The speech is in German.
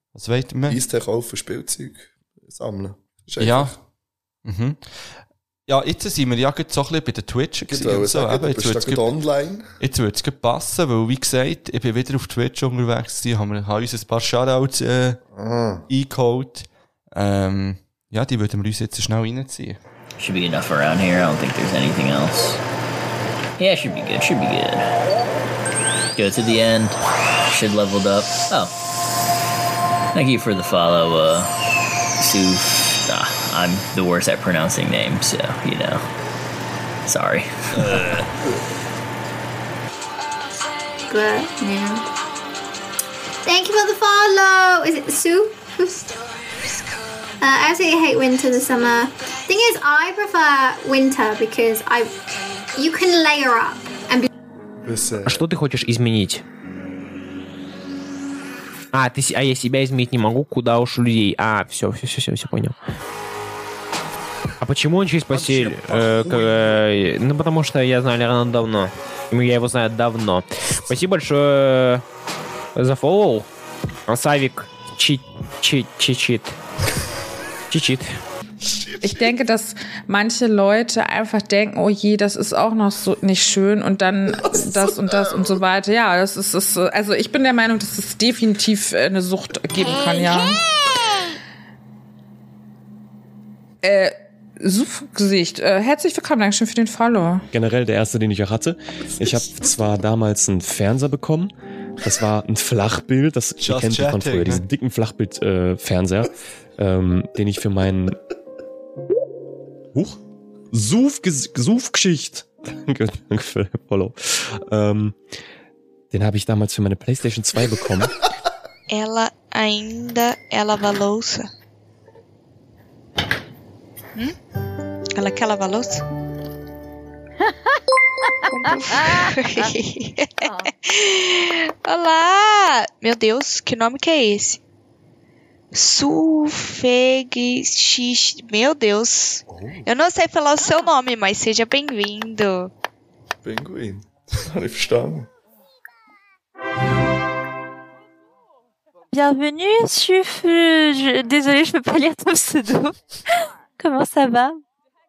Was wollt ihr mehr? Eistee kaufen, Spielzeug sammeln. Ist Ja. einfach- Mhm. Ja, jetzt sind wir ja gerade so ein bisschen bei den Twitch Ich gewesen wollte und so, sagen, eben, du jetzt bist da wird's gerade gerade- online. Jetzt würde es gut passen, weil, wie gesagt, ich bin wieder auf Twitch unterwegs gewesen, haben wir haben uns ein paar Shoutouts äh, Ah. eingeholt. Ähm, ja, die würden wir uns jetzt schnell reinziehen. Should be enough around here. I don't think there's anything else. Yeah, should be good. Should be good. Go to the end. Should leveled up. Oh. Thank you for the follow, uh, Suf. Ah, I'm the worst at pronouncing names, so, you know. Sorry. Thank you for the follow. Is it Sue? Uh, I absolutely hate winter to summer. Thing is, I prefer winter because I you can layer up and be äh, А что ты хочешь изменить? А, ты, с- а я себя изменить не могу, куда уж людей. А, все, все, все, все, все понял. А почему он через постель? Э, к- э, ну, потому что я знаю Лерана давно. Ну, Я его знаю давно. Спасибо большое за фоллоу. А Савик чи- чи- чичит. Чичит. Ich denke, dass manche Leute einfach denken, oh je, das ist auch noch so nicht schön und dann das, und das und so weiter. Ja, das ist, ist äh, also ich bin der Meinung, dass es definitiv äh, eine Sucht geben kann, ja. Äh, Suff-Gesicht. Äh, herzlich willkommen, Dankeschön für den Follow. generell der erste, den ich auch hatte. Ich habe zwar damals einen Fernseher bekommen, das war ein Flachbild, das ihr kennt ihr von chatting, früher, ne? diesen dicken Flachbild-Fernseher, ähm, den ich für meinen Huch? Suf Sufgeschicht. Danke, danke für den Follow. Ähm, den habe ich damals für meine Playstation 2 bekommen. Ela ainda é lava louça? Hum? Ela quer lavar louça? Como foi? Olá! Meu Deus, que nome que é esse? Sufegix. Meu Deus! Eu não sei falar o seu nome, mas seja bem-vindo. Pinguin. Habe ich verstanden. Bienvenue, je, je, désolée, je peux pas lire ton pseudo. Comment ça va